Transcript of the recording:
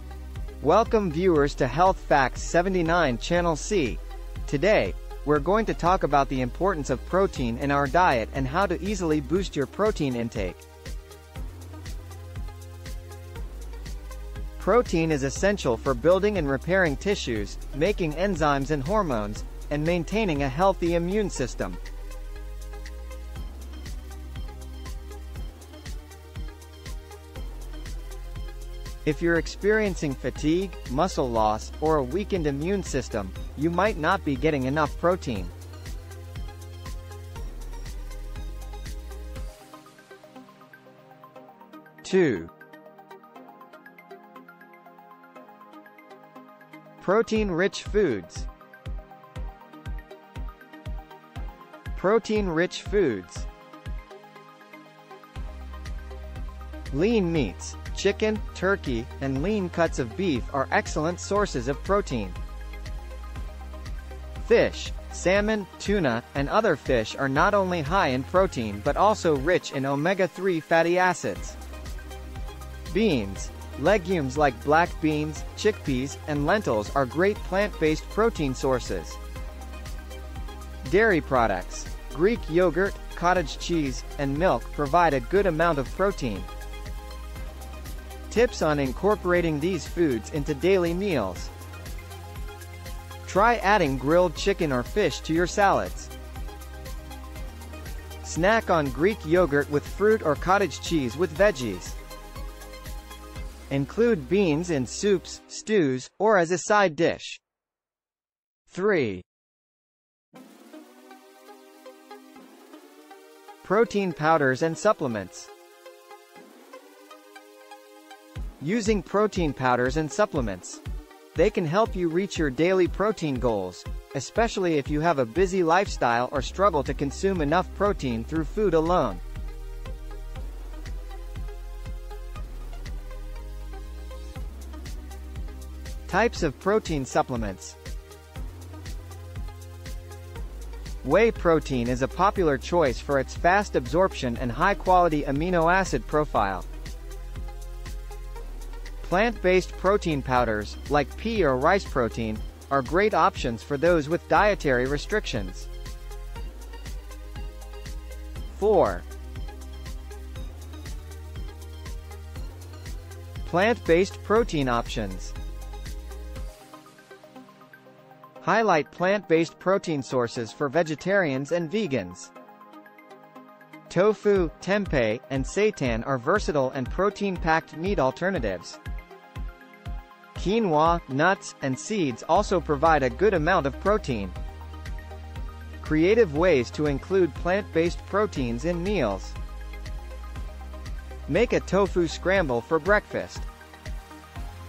Welcome viewers to Health Facts 79 Channel C. Today, we're going to talk about the importance of protein in our diet and how to easily boost your protein intake. Protein is essential for building and repairing tissues, making enzymes and hormones, and maintaining a healthy immune system. If you're experiencing fatigue, muscle loss, or a weakened immune system, you might not be getting enough protein. Two. Protein-rich foods. Protein-rich foods. Lean meats, chicken, turkey, and lean cuts of beef are excellent sources of protein. Fish, salmon, tuna, and other fish are not only high in protein but also rich in omega-3 fatty acids. Beans, legumes like black beans, chickpeas, and lentils are great plant-based protein sources. Dairy products, Greek yogurt, cottage cheese, and milk provide a good amount of protein. Tips on incorporating these foods into daily meals. Try adding grilled chicken or fish to your salads. Snack on Greek yogurt with fruit or cottage cheese with veggies. Include beans in soups, stews, or as a side dish. 3. Protein powders and supplements. Using protein powders and supplements. They can help you reach your daily protein goals, especially if you have a busy lifestyle or struggle to consume enough protein through food alone. Types of protein supplements Whey protein is a popular choice for its fast absorption and high-quality amino acid profile. Plant-based protein powders, like pea or rice protein, are great options for those with dietary restrictions. 4. Plant-based protein options. Highlight plant-based protein sources for vegetarians and vegans. Tofu, tempeh, and seitan are versatile and protein-packed meat alternatives. Quinoa, nuts, and seeds also provide a good amount of protein. Creative ways to include plant-based proteins in meals. Make a tofu scramble for breakfast.